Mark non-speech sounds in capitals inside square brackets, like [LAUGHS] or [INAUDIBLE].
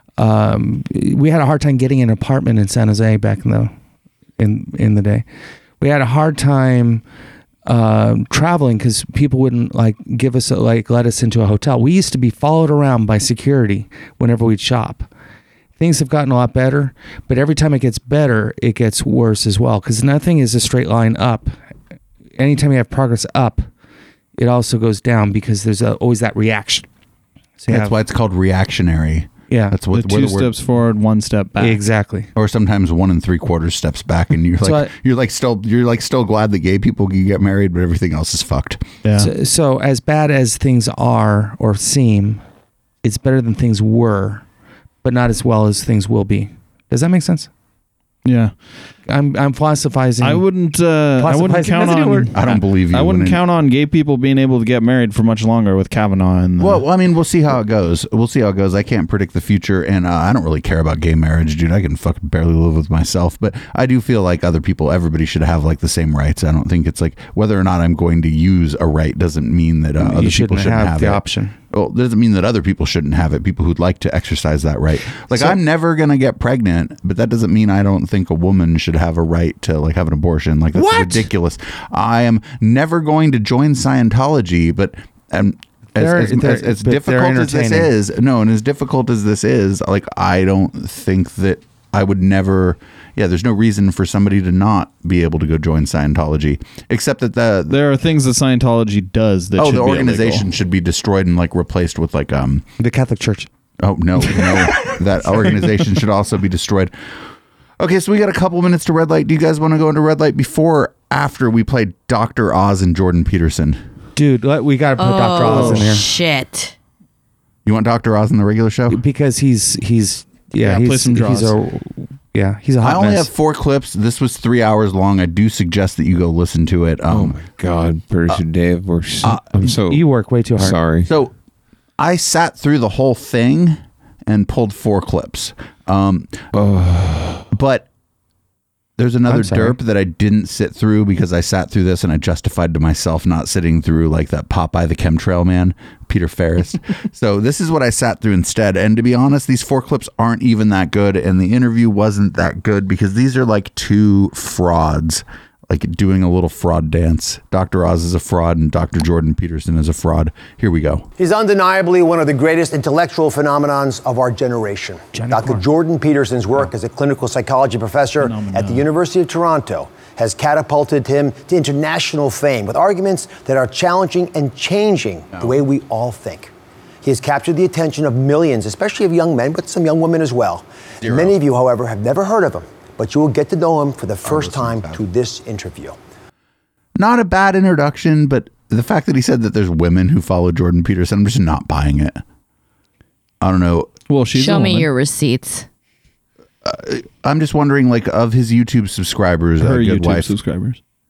Um, we had a hard time getting an apartment in San Jose back in the in in the day. We had a hard time um traveling because people wouldn't like give us a, like let us into a hotel. We used to be followed around by security whenever we'd shop things have gotten a lot better, but every time it gets better, it gets worse as well because nothing is a straight line up. Anytime you have progress up, it also goes down because there's a, always that reaction. So you That's have- why it's called reactionary. Yeah. that's what The where two word- steps forward, one step back. Exactly. Or sometimes one and three quarters steps back, and you're So like I- you're like still you're like still glad that gay people can get married, but everything else is fucked. So, so as bad as things are or seem, it's better than things were, but not as well as things will be. Does that make sense? Yeah. I'm I'm philosophizing. I wouldn't. Uh, I wouldn't Philosophizing, count that's a good word. on. I don't believe I you wouldn't when it- count on gay people being able to get married for much longer with Kavanaugh and. The, Well, well, I mean, we'll see how it goes. We'll see how it goes. I can't predict the future, and uh, I don't really care about gay marriage, dude. I can fuck barely live with myself, but I do feel like other people, everybody should have like the same rights. I don't think it's like whether or not I'm going to use a right doesn't mean that uh, You other people shouldn't shouldn't have, have the it. option. Well, doesn't mean that other people shouldn't have it. People who'd like to exercise that right, like So- I'm never gonna get pregnant, but that doesn't mean I don't think a woman should have a right to like have an abortion. Like that's What? ridiculous. I am never going to join Scientology, but. Um, as, They're- as, they're- as, as but they're difficult as this entertaining. is, no, and as difficult as this is, like I don't think that I would never. Yeah, there's no reason for somebody to not be able to go join Scientology, except that the there are things that Scientology does that. oh, should the be organization illegal. should be destroyed and like replaced with like um the Catholic Church. Oh no, no, [LAUGHS] that organization should also be destroyed. Okay, so we got a couple minutes to red light. Do you guys want to go into red light before or after we play Doctor Oz and Jordan Peterson? Dude, let- we got to put Dr. Oz in here. Oh, shit. You want Doctor Oz in the regular show? Because he's he's yeah, Yeah, he's, play some draws. he's a yeah, he's a hot I only mess. have four clips. This was three hours long. I do suggest that you go listen to it. Um, oh my god, British Dave, we're so, I'm so you work way too hard. Sorry. So I sat through the whole thing and pulled four clips. Um, but there's another I'm sorry. derp that I didn't sit through because I sat through this and I justified to myself not sitting through like that Popeye the Chemtrail man, Peter [LAUGHS] Ferris. so this is what I sat through instead. And to be honest, these four clips aren't even that good, and the interview wasn't that good because these are like two frauds. Like doing a little fraud dance. Dr. Oz is a fraud and Dr. Jordan Peterson is a fraud. Here we go. He's undeniably one of the greatest intellectual phenomenons of our generation. Dr. Jordan Peterson's work as a clinical psychology professor at the University of Toronto has catapulted him to international fame with arguments that are challenging and changing the way we all think. He has captured the attention of millions, especially of young men, but some young women as well. Many of you, however, have never heard of him, but you will get to know him for the first time through this interview. not a bad introduction, but the fact that he said that there's women who follow Jordan Peterson, I'm just not buying it. I don't know. Well, Show me your receipts. I'm just wondering, like, of his YouTube subscribers, Her uh, good YouTube wife. subscribers.